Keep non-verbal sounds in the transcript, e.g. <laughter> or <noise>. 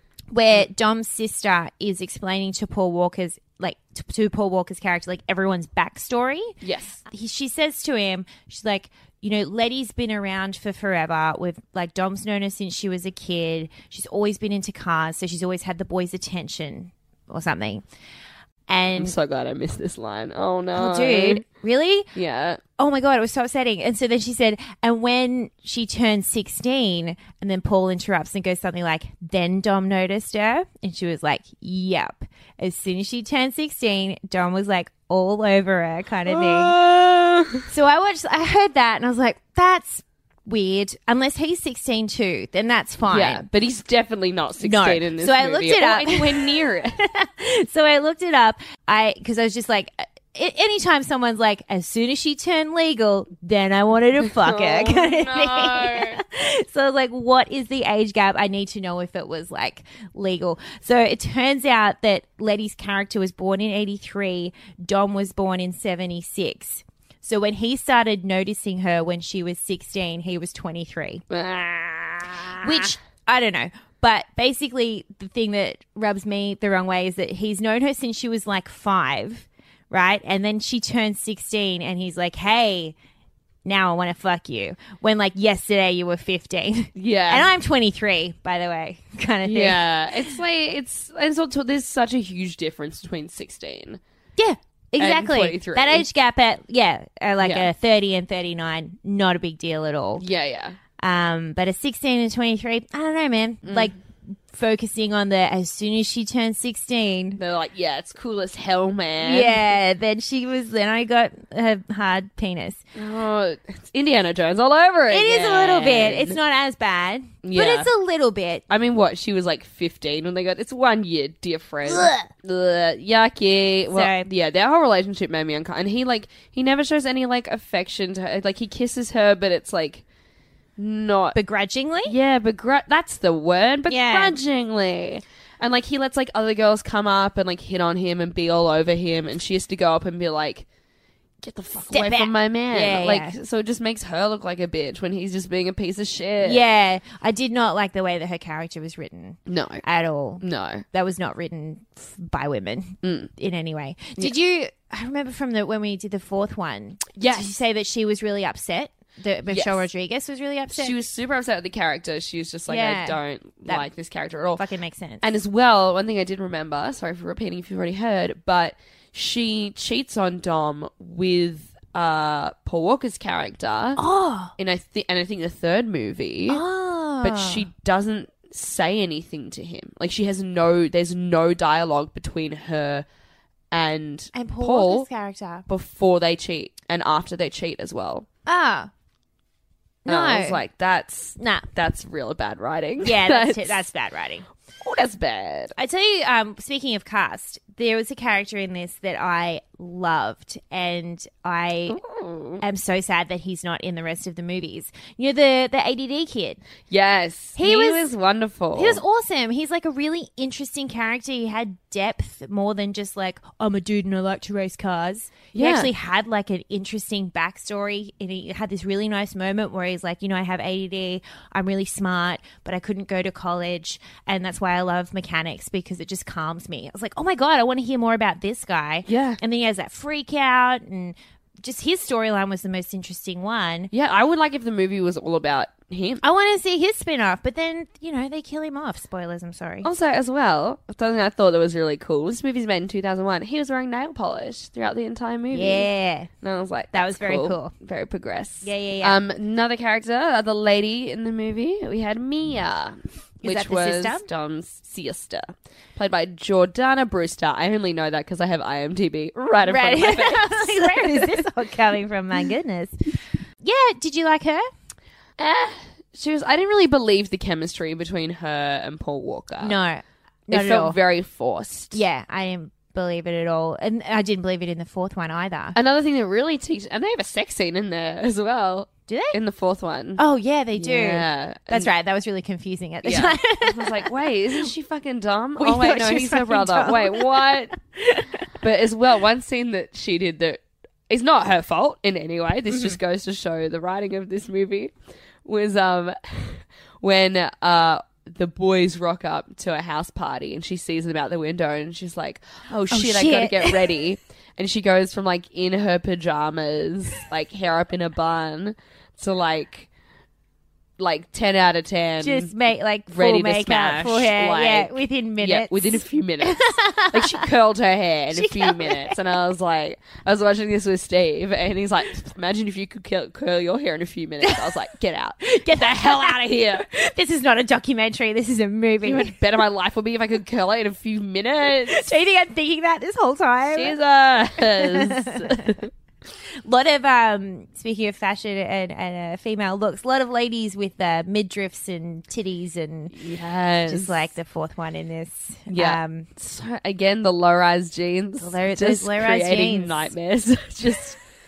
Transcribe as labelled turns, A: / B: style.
A: where Dom's sister is explaining to Paul Walker's like to, to Paul Walker's character like everyone's backstory.
B: yes.
A: he, she says to him, she's like, you know, Letty's been around for forever. We've like Dom's known her since she was a kid. She's always been into cars, so she's always had the boys' attention or something.
B: I'm
A: And
B: so glad I missed this line. Oh, no.
A: oh, dude, really?
B: Yeah.
A: Oh my god, it was so upsetting. And so then she said, and when she turned sixteen, and then Paul interrupts and goes something like, "Then Dom noticed her," and she was like, "Yep." As soon as she turned sixteen, Dom was like all over her, kind of thing.
B: Uh,
A: So I watched, I heard that and I was like, that's weird. Unless he's 16 too, then that's fine.
B: Yeah, but he's definitely not 16
A: No.
B: in this
A: So I
B: movie
A: looked it
B: or
A: up.
B: anywhere near <laughs> it.
A: <laughs> So I looked it up. I, cause I was just like, a- anytime someone's like, as soon as she turned legal, then I wanted to fuck her. <laughs> kind of thing. <laughs> so I was like, what is the age gap? I need to know if it was like legal. So it turns out that Letty's character was born in 83. Dom was born in 76. So when he started noticing her when she was 16, he was 23.
B: Ah.
A: which I don't know. But basically, the thing that rubs me the wrong way is that he's known her since she was like five, right? And then she turned 16 and he's like, hey, now I want to fuck you. When like yesterday you were 15.
B: <laughs> Yeah.
A: And I'm 23, by the way, kind of thing.
B: yeah, it's like it's it's also, there's such a huge difference between 16.
A: Yeah, Exactly.
B: 23.
A: That age gap at, yeah, at like
B: Yeah.
A: a 30 and 39, not a big deal at all.
B: Yeah, yeah. Mm.
A: Um, but a 16 and 23, I don't know, man. Like focusing on the as soon as she turned 16,
B: They're like, yeah, it's cool as hell, man.
A: Yeah, then she was. Then I got her hard penis.
B: Oh, it's Indiana Jones all over
A: It
B: it.
A: is a little bit. It's not as bad, but
B: Yeah.
A: it's a little bit.
B: I mean, what? She was like 15 when they got. It's one year difference. Ugh, yucky. Well,
A: So-
B: yeah, their whole relationship made me uncomfortable. And he, like, he never shows any, like, affection to her. Like, he kisses her, but it's like. not
A: begrudgingly.
B: Yeah, begr- that's the word.
A: Yeah.
B: Begrudgingly. And like he lets like other girls come up and like hit on him and be all over him and she has to go up and be like get the fuck
A: Step
B: away
A: back."
B: from my man.
A: Yeah,
B: like
A: yeah.
B: so it just makes her look like a bitch when he's just being a piece of shit.
A: Yeah, I did not like the way that her character was written
B: No.
A: at all.
B: No.
A: That was not written f- by women
B: Mm.
A: in any way. Did you? I remember from the when we did the fourth one.
B: Yes.
A: Did you say that she was really upset? That Michelle Rodriguez was really upset.
B: She was super upset at the character. She was just like
A: Yeah.
B: I don't
A: That-
B: like this character at all.
A: fucking makes sense.
B: And as well, one thing I did remember, sorry for repeating if you've already heard, but she cheats on Dom with uh Paul Walker's character.
A: oh,
B: in I think and I think the third movie,
A: oh,
B: but she doesn't say anything to him. Like she has no there's no dialogue between her and,
A: and Paul,
B: Paul,
A: Walker's character.
B: before they cheat and after they cheat as well.
A: Ah,
B: And I was
A: No.
B: like that's
A: nah.
B: that's real bad writing. <laughs>
A: Yeah, that's it. That's bad writing.
B: oh, that's bad.
A: I tell you, um, speaking of cast, there was a character in this that I loved, and I am so sad that he's not in the rest of the movies. You know, the the ADD kid.
B: Yes,
A: He
B: he,
A: was-
B: was, wonderful.
A: He was awesome. He's like a really interesting character. He had depth more than just like I'm a dude and I like to race cars. He
B: Yeah.
A: actually had like an interesting backstory, and he had this really nice moment where he's like, you know, I have ADD. I'm really smart, but I couldn't go to college, and that's why I love mechanics because it just calms me. I was like, oh my god, I want to hear more about this guy.
B: Yeah.
A: and then he has that freak out and. Just his storyline was the most interesting one.
B: yeah, I would like if the movie was all about him.
A: I want to see his spin off, but then, you know, they kill him off. Spoilers, I'm sorry.
B: Also, as well, something I thought that was really cool. This movie's made in 2001. He was wearing nail polish throughout the entire movie.
A: Yeah.
B: And I was like,
A: That
B: "That's
A: was very cool."
B: Very progress.
A: Yeah, yeah, yeah.
B: Um, another character, uh, the lady in the movie, we had Mia, which
A: that the
B: was
A: sister?
B: Dom's sister, played by Jordana Brewster. I only know that because I have IMDb right in <laughs>
A: Right.
B: front of
A: <laughs>
B: me.
A: Where is this all coming from? My goodness. Yeah. Did you like her?
B: She was. I didn't really believe the chemistry between her and Paul Walker.
A: No.
B: Uh, it
A: Not at
B: felt
A: all.
B: very forced.
A: yeah, I didn't believe it at all, and I didn't believe it in the fourth one either.
B: Another thing that really teaches, and they have a sex scene in there as well.
A: Do they?
B: in the fourth one.
A: Oh yeah, they do.
B: Yeah.
A: That's right. That was really confusing at the
B: Yeah.
A: time. <laughs>
B: I was like, wait, isn't she fucking dumb?
A: We
B: oh wait,
A: thought
B: no,
A: she was
B: he's her
A: fucking
B: brother.
A: dumb.
B: Wait, what?
A: <laughs>
B: but as well, one scene that she did that is not her fault in any way. This just
A: Mm-hmm.
B: goes to show the writing of this movie was um <laughs> when uh the boys rock up to a house party and she sees them out the window and she's like, "Oh shit, I gotta
A: shit. <laughs>
B: get ready." and she goes from like in her pajamas, like hair up in a bun, to like like ten out of ten,
A: Just make like full
B: Mm. Ready to
A: makeup,
B: smash,
A: full hair.
B: like-
A: yeah, within minutes.
B: yeah,
A: <laughs>
B: within a few minutes. like she curled her hair in a few minutes, and I was like, I was watching this with Steve, and he's like, imagine if you could curl, curl your hair in a few minutes. I was like,
A: <laughs>
B: get out, get the hell <laughs> out of here.
A: This is not a documentary. This is a movie.
B: How much better my life would be if I could curl it in a
A: <laughs>
B: few minutes.
A: Do you think I'm thinking that this whole time? <laughs>
B: Jesus.
A: lot of um speaking of fashion and, and uh, female looks a lot of ladies with uh, midriffs and titties and
B: yes.
A: just like the fourth one in this
B: Yeah.
A: um
B: So, again, the low-rise jeans.
A: low- those
B: just
A: low-rise
B: creating
A: jeans.
B: nightmares. <laughs> just